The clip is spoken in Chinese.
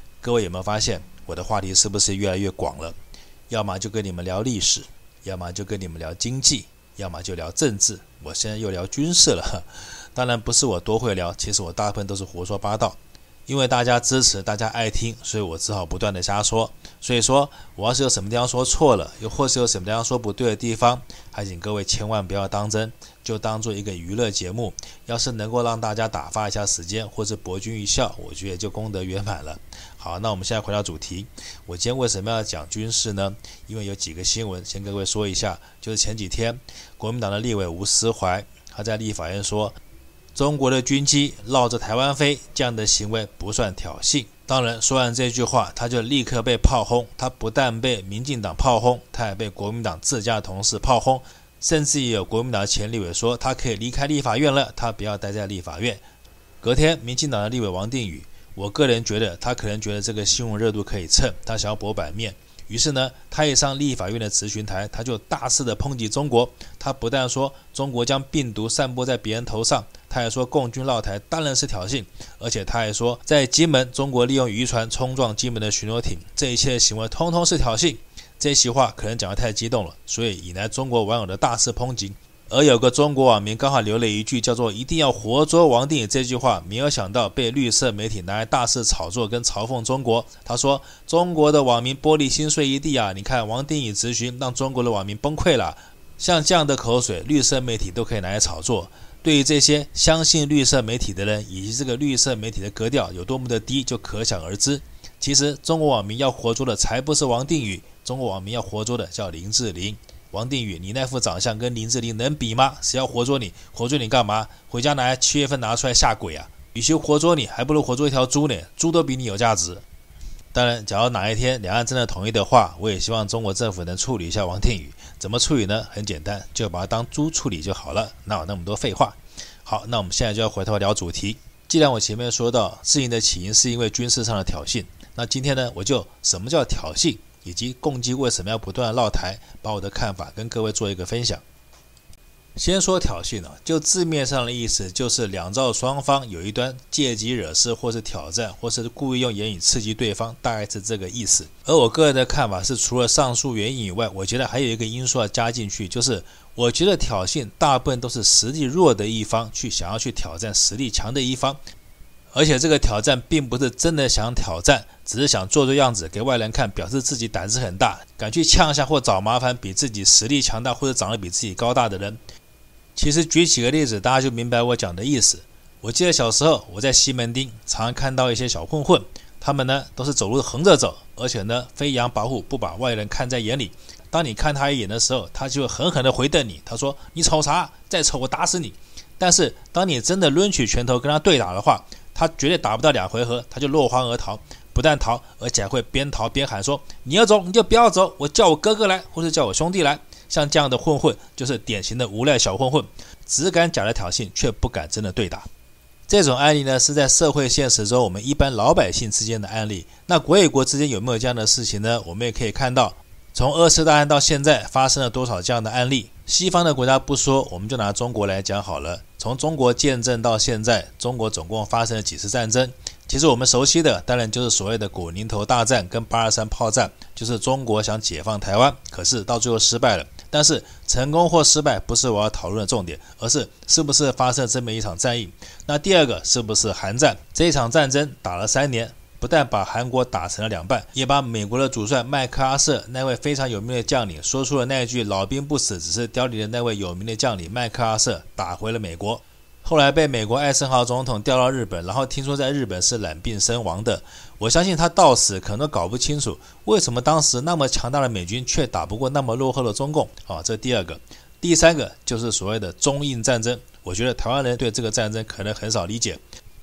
各位有没有发现，我的话题是不是越来越广了？要么就跟你们聊历史，要么就跟你们聊经济，要么就聊政治。我现在又聊军事了。当然不是我多会聊，其实我大部分都是胡说八道。因为大家支持，大家爱听，所以我只好不断的瞎说。所以说，我要是有什么地方说错了，又或是有什么地方说不对的地方，还请各位千万不要当真，就当做一个娱乐节目。要是能够让大家打发一下时间，或是博君一笑，我觉得就功德圆满了。好，那我们现在回到主题，我今天为什么要讲军事呢？因为有几个新闻，先跟各位说一下，就是前几天国民党的立委吴思怀，他在立法院说。中国的军机绕着台湾飞，这样的行为不算挑衅。当然，说完这句话，他就立刻被炮轰。他不但被民进党炮轰，他也被国民党自家的同事炮轰，甚至也有国民党前立委说他可以离开立法院了，他不要待在立法院。隔天，民进党的立委王定宇，我个人觉得他可能觉得这个新闻热度可以蹭，他想要博版面。于是呢，他一上立法院的质询台，他就大肆的抨击中国。他不但说中国将病毒散播在别人头上，他还说共军绕台当然是挑衅，而且他还说在金门中国利用渔船冲撞金门的巡逻艇，这一切行为通通是挑衅。这席话可能讲得太激动了，所以引来中国网友的大肆抨击。而有个中国网民刚好留了一句叫做“一定要活捉王定宇”这句话，没有想到被绿色媒体拿来大肆炒作跟嘲讽中国。他说：“中国的网民玻璃心碎一地啊！你看王定宇质询，让中国的网民崩溃了。像这样的口水，绿色媒体都可以拿来炒作。对于这些相信绿色媒体的人，以及这个绿色媒体的格调有多么的低，就可想而知。其实中国网民要活捉的才不是王定宇，中国网民要活捉的叫林志玲。”王定宇，你那副长相跟林志玲能比吗？谁要活捉你？活捉你干嘛？回家拿七月份拿出来吓鬼啊！与其活捉你，还不如活捉一条猪呢，猪都比你有价值。当然，假如哪一天两岸真的统一的话，我也希望中国政府能处理一下王定宇。怎么处理呢？很简单，就把它当猪处理就好了。哪有那么多废话？好，那我们现在就要回头聊主题。既然我前面说到事情的起因是因为军事上的挑衅，那今天呢，我就什么叫挑衅？以及共机为什么要不断绕台，把我的看法跟各位做一个分享。先说挑衅啊，就字面上的意思，就是两造双方有一端借机惹事，或是挑战，或是故意用言语刺激对方，大概是这个意思。而我个人的看法是，除了上述原因以外，我觉得还有一个因素要加进去，就是我觉得挑衅大部分都是实力弱的一方去想要去挑战实力强的一方。而且这个挑战并不是真的想挑战，只是想做做样子给外人看，表示自己胆子很大，敢去呛一下或找麻烦比自己实力强大或者长得比自己高大的人。其实举几个例子，大家就明白我讲的意思。我记得小时候我在西门町常看到一些小混混，他们呢都是走路横着走，而且呢飞扬跋扈，不把外人看在眼里。当你看他一眼的时候，他就狠狠地回瞪你，他说：“你瞅啥？再瞅我打死你！”但是当你真的抡起拳头跟他对打的话，他绝对打不到两回合，他就落荒而逃。不但逃，而且还会边逃边喊说：“你要走你就不要走，我叫我哥哥来，或是叫我兄弟来。”像这样的混混，就是典型的无赖小混混，只敢假的挑衅，却不敢真的对打。这种案例呢，是在社会现实中我们一般老百姓之间的案例。那国与国之间有没有这样的事情呢？我们也可以看到，从二次大战到现在，发生了多少这样的案例？西方的国家不说，我们就拿中国来讲好了。从中国建政到现在，中国总共发生了几次战争？其实我们熟悉的，当然就是所谓的古宁头大战跟八二三炮战，就是中国想解放台湾，可是到最后失败了。但是成功或失败不是我要讨论的重点，而是是不是发生这么一场战役？那第二个是不是韩战？这一场战争打了三年。不但把韩国打成了两半，也把美国的主帅麦克阿瑟那位非常有名的将领说出了那句“老兵不死，只是凋零”的那位有名的将领麦克阿瑟打回了美国。后来被美国艾森豪总统调到日本，然后听说在日本是染病身亡的。我相信他到死可能都搞不清楚，为什么当时那么强大的美军却打不过那么落后的中共。啊，这第二个，第三个就是所谓的中印战争。我觉得台湾人对这个战争可能很少理解。